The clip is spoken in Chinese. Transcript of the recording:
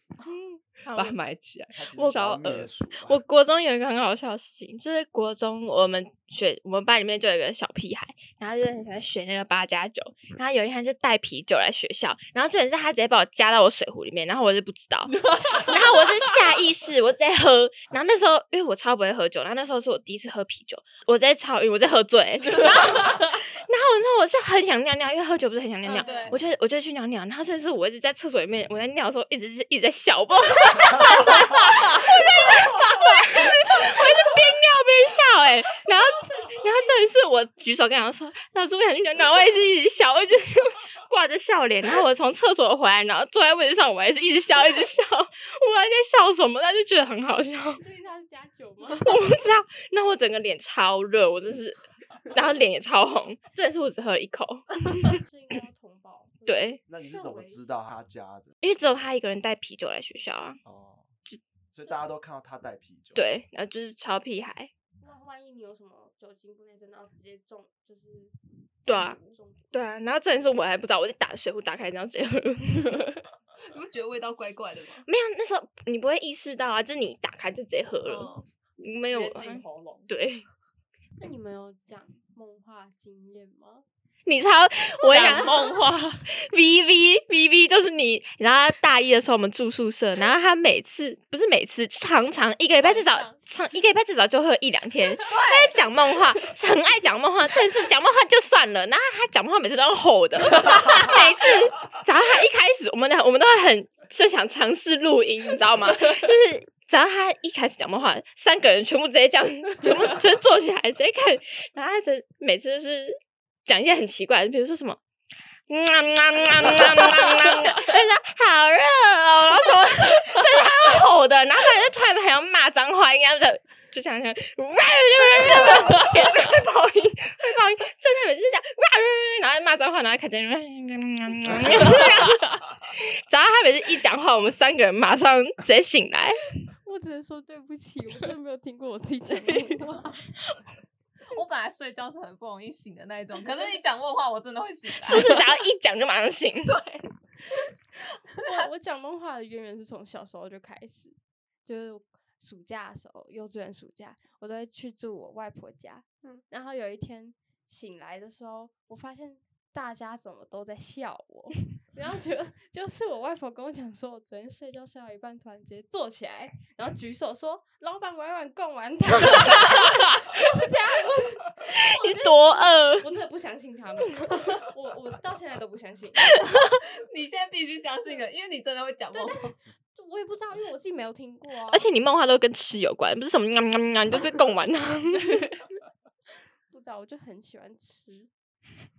好把它恶埋起来。它其实我是要搞灭呃鼠吧我国中有一个很好笑的事情，就是国中我们学我们班里面就有一个小屁孩，然后就是很喜欢学那个八加九，然后有一天他就带啤酒来学校，然后重点是他直接把我加到我水壶里面，然后我就不知道，然后我是下意识我在喝，然后那时候因为我超不会喝酒，然后那时候是我第一次喝啤酒，我在超晕，我在喝醉， 然后。然后你知道我是很想尿尿，因为喝酒不是很想尿嗯尿，对 我就我就去尿尿，然后就是我一直在厕所里面，我在尿的时候一直是一直在笑，我不知道我是边尿边笑哎、然后然后这一次我举手跟老师说，老师我想去尿尿，我也是一直笑，我就挂着笑脸，然后我从厕所回来，然后坐在位置上，我还是一直笑一直笑，我还在笑什么，但就觉得很好笑，我最近他是加酒 吗？不知道，那我整个脸超热，我真是，然后脸也超红，真的是我只喝了一口，这应该要通报。对，那你是怎认么为知道他加的？因为只有他一个人带啤酒来学校啊，哦，所以大家都看到他带啤酒。，对，然后就是超屁孩，那万一你有什么酒精不耐症，然后直接中就是对啊中毒中毒对啊，然后重点是我还不知道，我就打水壶打开然后直 接喝。你不觉得味道怪怪的吗？没有，那时候你不会意识到啊，就是你打开就直接喝了，嗯，你没有直接啊进喉咙。对。那你们有讲梦话经验吗？你超，我讲想梦话 ，V V V V 就是你。然后大一的时候我们住宿舍，然后他每次不是每次，常常一个礼拜至少晚上常一个礼拜至少就喝一两天，他在讲梦话，很爱讲梦话。这一次讲梦话就算了，然后他讲梦话每次都要吼的，每次只要他一开始，我们的我们都会很就想尝试录音，你知道吗？就是。只要他一开始讲梦话，三个人全部直接这样，全部全坐起来直接看，然后他就每次就是讲一些很奇怪的，比如说什么。嗯啊嗯啊嗯啊嗯啊嗯啊嗯啊嗯啊就是说好热哦，然后什么，就是他会吼的，然后他就突然还要骂脏话，应该的，就想想，哇，会爆音，会爆音，真的每次就讲哇，然后骂脏话，然后开始，只要他每次一讲话，我们三个人马上直接醒来，我只能说对不起，我真的没有听过我自己 讲梦话。我本来睡觉是很不容易醒的那一种，可 是你讲梦话，我真的会醒是不来。是只要一讲就马上醒？我我讲梦话的渊源是从小时候就开始，就是暑假的时候，幼稚园暑假，我都会去住我外婆家。嗯然后有一天醒来的时候，我发现大家怎么都在笑我，然后就就是我外婆跟我讲说，我昨天睡觉睡到一半，突然直接坐起来，然后举手说：“老板，我要碗贡丸汤。”就是这样， 我你多饿我？我真的不相信他们， 我我到现在都不相信。你现在必须相信了，因为你真的会讲梦话。就我也不知道，因为我自己没有听过啊。而且你梦话都跟吃有关，不是什么喵喵喵，你就是贡丸汤。不知道，我就很喜欢吃。